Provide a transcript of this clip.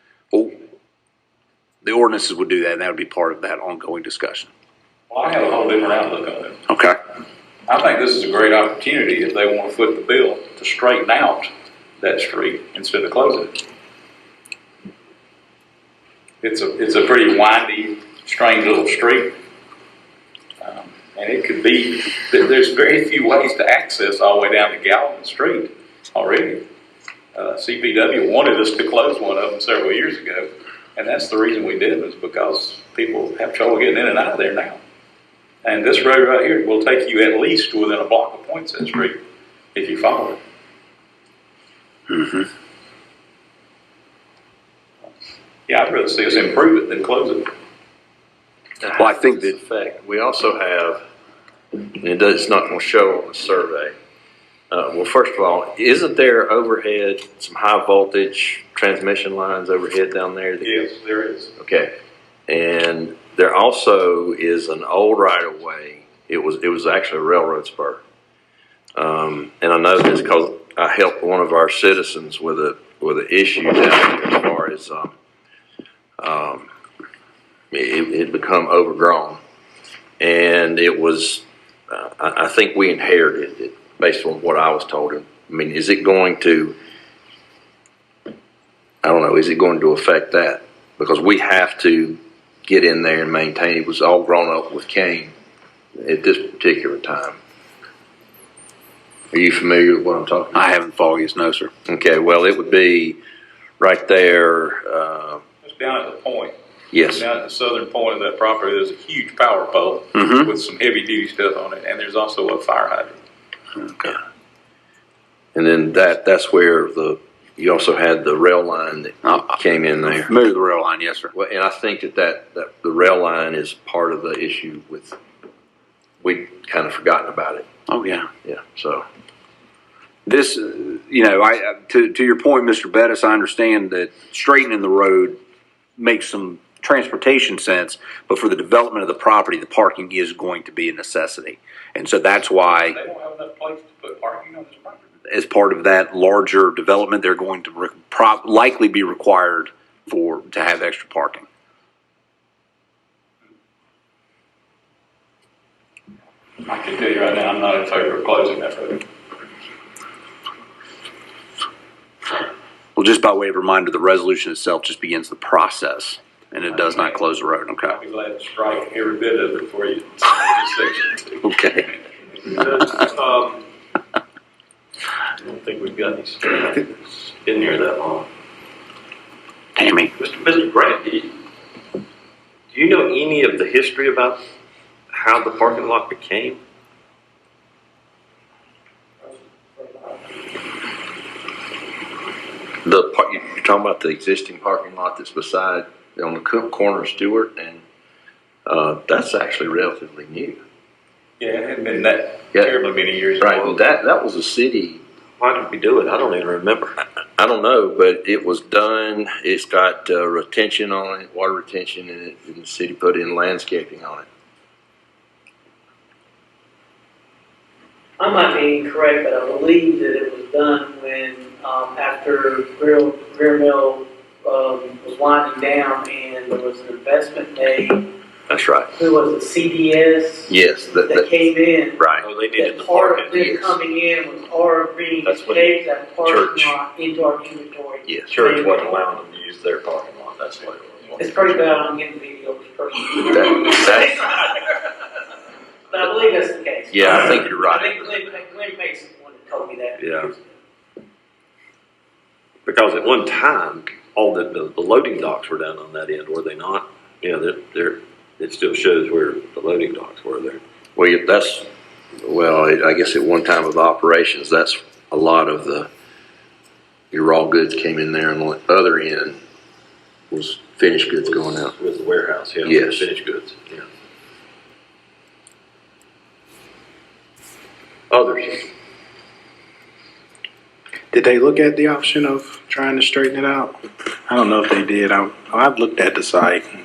Well, the ordinances would do that, and that would be part of that ongoing discussion. Well, I have a whole different outlook on it. Okay. I think this is a great opportunity if they want to foot the bill to straighten out that street instead of closing it. It's a, it's a pretty windy, strange little street. Um, And it could be, there- there's very few ways to access all the way down to Galvin Street already. Uh, CPW wanted us to close one of them several years ago, and that's the reason we did, was because people have trouble getting in and out of there now. And this road right here will take you at least within a block of Points Street if you follow it. Mm-hmm. Yeah, I'd rather see us improve it than close it. Well, I think that- fact, we also have, and it does, it's not gonna show on the survey. Uh, well, first of all, isn't there overhead, some high voltage transmission lines overhead down there? that- Yes, there is. Okay, and there also is an old right of way, it was, it was actually a railroad spur. Um, and I know this because I helped one of our citizens with a, with an issue down here as far as, um, um, it, it become overgrown. And it was, uh, I, I think we inherited it based on what I was told. I mean, is it going to, I don't know, is it going to affect that? Because we have to get in there and maintain, it was all grown up with cane at this particular time. Are you familiar with what I'm talking about? I haven't followed you, no, sir. Okay, well, it would be right there, uh, It's down at the point, yes. down at the southern point of that property, there's a huge power pole Mhm. with some heavy duty stuff on it, and there's also a fire hydrant. And then that, that's where the, you also had the rail line that I'm came in there. familiar with the rail line, yes, sir. Well, and I think that that, that the rail line is part of the issue with, we'd kind of forgotten about it, Oh, yeah. yeah, so. This, uh, you know, I, I- to, to your point, Mr. Bettis, I understand that straightening the road makes some transportation sense, but for the development of the property, the parking is going to be a necessity. And so that's why. They don't have enough place to put parking on this property. as part of that larger development, they're going to re- prob- likely be required for, to have extra parking. I can tell you right now, I'm not in favor of closing that road. Well, just by way of reminder, the resolution itself just begins the process and it does not close the road, I'll okay? be glad to strike every bit of it for you. This section. Okay. Um, I don't think we've got any staff in here that long. Tammy? Mr. Mr. Grant, do you- do you know any of the history about how the parking lot became? The, par- you- you're talking about the existing parking lot that's beside, on the co- corner of Stewart, and, uh, that's actually relatively new. Yeah, it hadn't been that Yeah. terribly many years. Right, and that, that was a city Why did we do it? I don't even remember. I don't know, but it was done. It's got uh, retention on it, water retention, and, it, and the city put in landscaping on it. I might be incorrect, but I believe that it was done when, um, after Greer, Greer Mill, um, was winding down and there was an investment made, That's right. who was it, CDS? Yes, that, That that, came in. right. Oh, they needed the That part of parking. them yes. coming in was our agreeing That's to when take that church- parking lot into our inventory. Yes. Church wasn't allowing them to use their parking lot, that's why. it was. It's pretty bad on individual That, person, that, but I believe that's the case. yeah, I think you're I right. think Glenn, Glenn Mason wanted to tell me that. Yeah. Because at one time, all the, the, the loading docks were down on that end, were they not? You know, they're, they're, it still shows where the loading docks were there. Well, you- that's well. It, I guess at one time of operations, that's a lot of the your raw goods came in there, and the other end was finished goods going out. Was the warehouse, yeah. Yes. Finished goods, yeah. Others, Did they look at the option of trying to straighten it out? I don't know if they did. I, I've looked at the site.